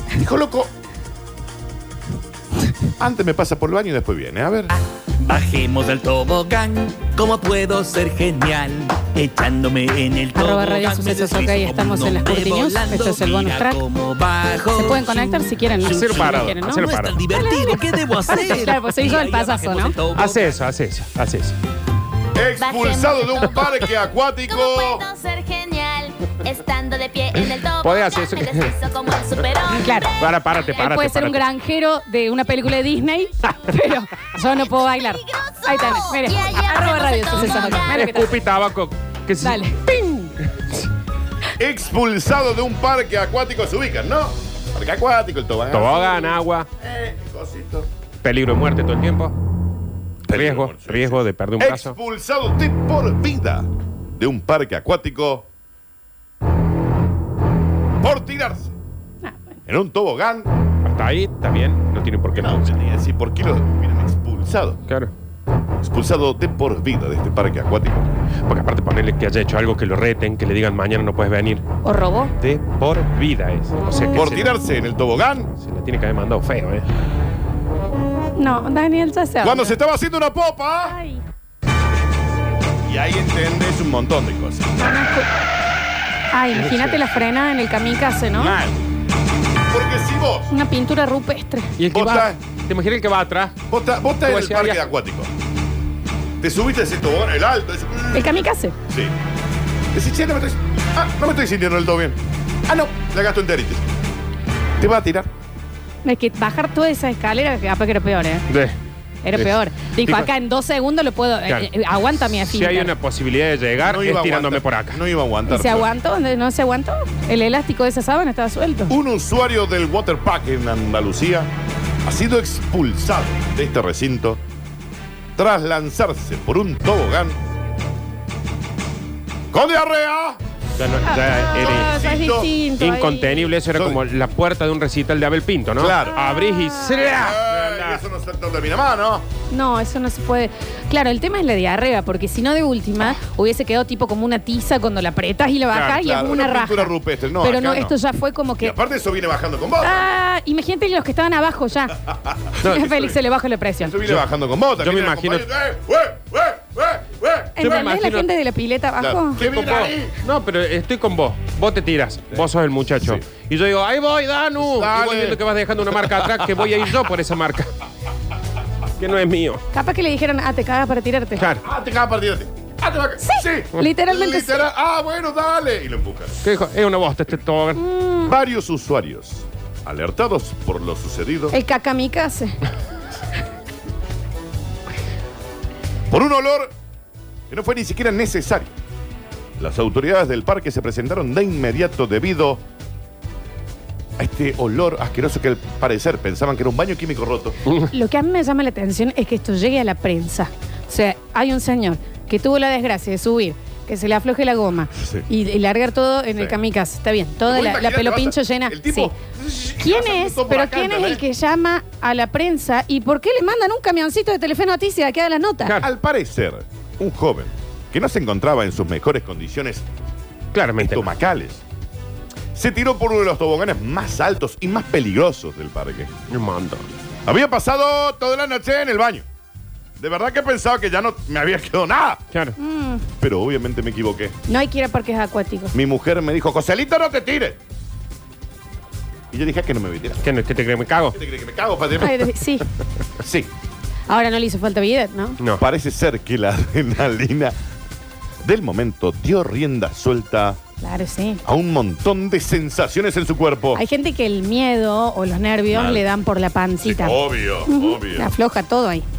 dijo loco. Antes me pasa por el baño y después viene. A ver. Bajemos del tobogán, ¿cómo puedo ser genial? Echándome en el Arroba tobogán. Radio me Sucesos, deslizo ok, estamos como en las un hombre Curti News. volando, Este es el bonus mira track. cómo bajo. Se pueden conectar si quieren, ¿no? Hacer Si parado, quieren, ¿no? Pues, hacer No es tan parado. divertido, ¿qué debo hacer? Claro, pues se hizo el pasazo, ¿no? Hace eso, hace eso, hace eso. Expulsado de un parque acuático. ¿Cómo puedo ser genial? Estando de pie en el topo. Podés hacer eso Me que- deslizo como el superhombre. Claro. Para, párate, Él párate. puede ser un párate. granjero de una película de Disney, Ah. pero yo no puedo bailar. Ahí está, mire. Y allá Arroba vamos Radio a Sucesos, ok. tomar. Mira qué tal. Escupí tabaco. Que se- Dale. Expulsado de un parque acuático se ubican, ¿no? Parque acuático, el tobogán. Tobogán, agua, Eh, cosito. peligro de muerte todo el tiempo. Peligro de Riesgo, muerte, sí, riesgo de perder un brazo. Expulsado de por vida de un parque acuático por tirarse en un tobogán. Hasta ahí también no tiene por qué No, expulsar. ni decir por qué lo hubieran expulsado. Claro. Expulsado de por vida de este parque acuático. Porque aparte ponerle que haya hecho algo que lo reten, que le digan mañana no puedes venir. ¿O robó? De por vida es. O sea que Por se, tirarse en el tobogán se la tiene que haber mandado feo, ¿eh? No, Daniel ya se cuando habla. se estaba haciendo una popa. Ay. Y ahí entendés un montón de cosas. Ay, Ah, imagínate la frena en el kamikaze, ¿no? Mal. Porque si vos, Una pintura rupestre. Y el que Vos va. estás- ¿Te imaginas el que va atrás? vos estás vos estás en Como el decía, parque había- acuático, te subiste a ese tobogán, el alto, ese- El kamikaze. Sí. Decís, che, no me estoy, ah, no me estoy sintiendo del todo bien. Ah, no, la gasto enteritis. Te va a tirar. Es que bajar toda esa escalera, capaz que era peor, ¿eh? De. Era Sí. peor. Dijo, Dijo- acá en dos segundos lo puedo. eh, Claro. eh, aguanta mi Si afín. hay una posibilidad de llegar, No es iba a tirándome aguantar. por acá. No iba a ¿Y aguantar. se aguantó? ¿No se aguantó? El elástico de esa sábana estaba suelto. Un usuario del waterpark en Andalucía ha sido expulsado de este recinto tras lanzarse por un tobogán con diarrea. Ya, eh, no- ya Ah, era ya es distinto, distinto ahí. incontenible. Eso era Soy- como la puerta de un recital de Abel Pinto, ¿no? Claro. Abrís y. Ay, ¡zra! Eh, eso no se termina más, ¿no? No, eso no se puede. Claro, el tema es la diarrea, porque si no de última hubiese quedado tipo como una tiza cuando la apretas y la bajas Claro, y claro, es una una raja. pintura rupestre. No, Pero acá no, no. esto ya fue como Y que. aparte eso viene bajando con vos. Ah, imagínate los que estaban abajo ya. No, a Félix se le bajó la presión. Eso viene bajando con vos. también me el imagino- compañero, eh, eh, eh, eh, eh. Yo me ¿Entendés la imagino- gente de la pileta abajo? Claro. ¿Qué Estoy viene con vos. ahí? No, pero estoy con vos. Vos te tiras. Vos sos el muchacho. Y yo digo, ahí voy, Danu. Y voy Dale. viendo que vas dejando una marca atrás, que voy a ir yo por esa marca. Que no es mío. Capaz que le dijeron, ah, te cagas para tirarte. Claro. Ah, te cagas para tirarte. Ah, te va a... Sí. literalmente sí. Literal- Ah, bueno, dale. Y lo empujas. ¿Qué dijo? Es una bosta este tobogán. Varios usuarios, alertados por lo sucedido, El cacamicase. por un olor que no fue ni siquiera necesario. Las autoridades del parque se presentaron de inmediato debido a este olor asqueroso que al parecer pensaban que era un baño químico roto. Lo que a mí me llama la atención es que esto llegue a la prensa. O sea, hay un señor que tuvo la desgracia de subir, que se le afloje la goma Sí. y, y largar todo en Sí. el kamikaze. Está bien, toda Vos la, la imaginate, pelo pincho vas a- llena. el tipo- sí. ¿Quién vas a es? todo por ¿Pero acá, quién es el ¿entendés? que llama a la prensa y por qué le mandan un camioncito de Telefe Noticias que haga la nota? Claro. Al parecer, un joven que no se encontraba en sus mejores condiciones Claramente. no. estomacales se tiró por uno de los toboganes más altos y más peligrosos del parque. Un montón. Había pasado toda la noche en el baño. De verdad que pensaba que ya no me había quedado nada. Claro. Pero obviamente me equivoqué. No hay que ir a parques acuáticos. Mi mujer me dijo, Joselito, no te tires. Y yo dije, "Es que no me voy a tirar. ¿Qué, no- qué te crees? ¿Me cago? ¿Qué te crees que me cago, padre? Ay, de- sí. Sí. Ahora no le hizo falta bidet, ¿no? No. Parece ser que la adrenalina del momento dio rienda suelta Claro, sí. a un montón de sensaciones en su cuerpo. Hay gente que el miedo o los nervios Oh. Mal. le dan por la Sí, pancita. obvio, Le obvio. afloja todo ahí.